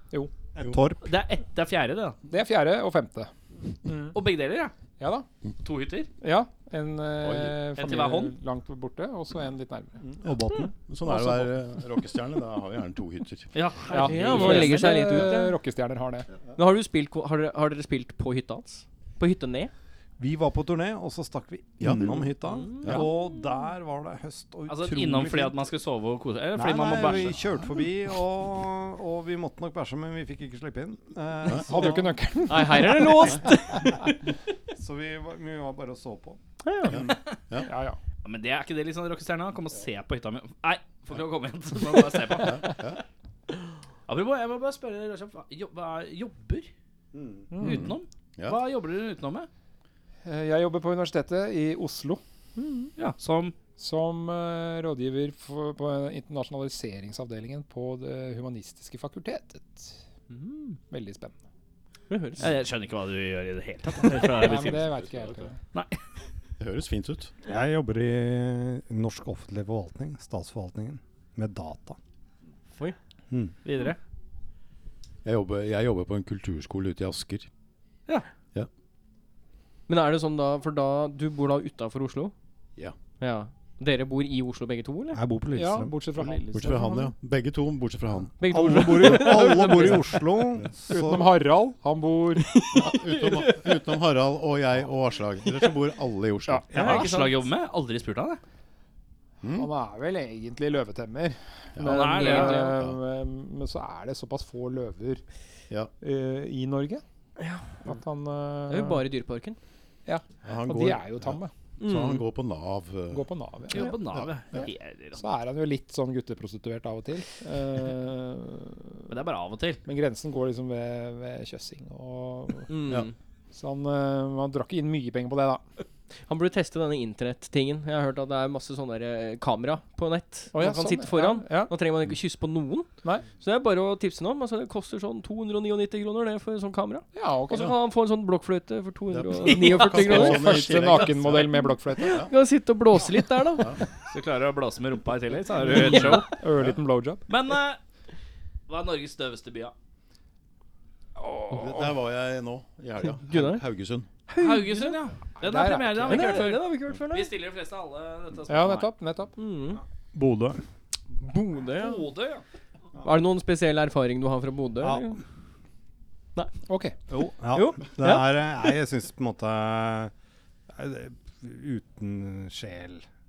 Et torp. Det er, ett, det er fjerde, det. da. det er fjerde og femte. Og begge deler, ja. Ja da. To hytter. Ja, En eh, En til hver familie hånd? langt borte, og så en litt nærmere. Og båten. Sånn er det å være rockestjerne. Da har vi gjerne to hytter. Ja, Ja, herregud. nå legger seg litt ut. Eh, Ja. Rockestjerner har det. Men har, du spilt, ko- har, dere, har dere spilt på hytta hans? På hytta ned? Vi var på turné, og så stakk vi Ja. innom hytta. Og der var det høst og Altså utrolig innom fordi fint. at man skulle sove og kose seg? Eller Nei, fordi man må nei, vi bæsje? kjørte forbi, og, og vi måtte nok bæsje, men vi fikk ikke slippe inn. Eh, så, Hadde jo ikke nøkkelen. Nei, her er det låst! så vi, var, vi var bare og så på. Ja, ja. Ja, men det er ikke det litt sånn rockestjerna? Kom og se på hytta mi. Nei, får ikke lov å komme igjen. Så må jeg bare se på. Apropos, jeg må bare spørre dere kjapt. Hva- jo- Hva er jobber utenom? Ja. Hva jobber dere utenom med? Eh, Jeg jobber på universitetet i Oslo Ja, som som eh, rådgiver for, på internasjonaliseringsavdelingen på Det humanistiske fakultetet. Veldig spennende. Det høres Jeg skjønner ikke hva du gjør i det hele tatt. Det er Nei, men beskrivelsen. det veit ikke jeg helt. Det høres fint ut. Jeg jobber i Norsk offentlig forvaltning, statsforvaltningen, med data. Videre. Jeg jobber, jeg jobber på en kulturskole ute i Asker. Men er det sånn da, for da Du bor da utafor Oslo? Ja. ja. Dere bor i Oslo begge to, eller? Jeg bor på Ja, Lillestrøm. bortsett fra han. Bortsett fra han, ja. Begge to, bortsett fra han. Begge to alle, bor i, alle bor i Oslo, så Utenom Harald. Han bor Utenom, utenom Harald og jeg og Aslag. Ellers så bor alle i Oslo. Jeg har Aslag jobber med. Aldri spurt han, jeg. Han er vel egentlig løvetemmer. han er det, eh, egentlig, men så er det såpass få løver Ja. eh, i Norge At han Det er jo eh, bare i Dyreparken. Han Og går, de er jo tamme. Så han Mm. går på Nav. eh, Går på Nav. Ja. Ja, på navet. Ja. Helt rått. Så er han jo litt sånn gutteprostituert av og til. Eh, Men det er bare av og til. men grensen går liksom ved, ved kjøssing. Og, Mm. Ja. så han, eh, han drar ikke inn mye penger på det, da. Han burde teste denne internettingen. Jeg har hørt at det er masse sånne der, eh, kamera på nett. Å, ja, man kan sånn, sitte foran. Ja, ja. Nå trenger man ikke kysse på noen. Nei. Så det er bare å tipse ham om. Altså, det koster sånn 299 kroner det for sånn kamera. ja ok. Og så kan han få en sånn blokkfløyte for Det er 249 kroner. sånn Første i tillegg, nakenmodell med blokkfløyte. Du kan sitte og blåse litt der, da. Så klarer du å blåse med rumpa i tillegg, så har du et show. Ørliten blowjob. Men eh, hva er Norges støveste by, da? Der var jeg nå i helga. Gunnar? Haugesund. Haugesund, ja. Den Der har er premiere, det har vi Men ikke det, hørt før. det har vi ikke hørt før, Vi nei. stiller de fleste av alle dette Ja, spørsmålet. nettopp. nettopp Mm. Bodø. Bodø, ja. Bodø, ja. Er det noen spesiell erfaring du har fra Bodø? Ja. eller? Ok. Jo. Ja. Jo, Det ja. er eh, Nei, jeg syns på en måte eh, det- Uten sjel.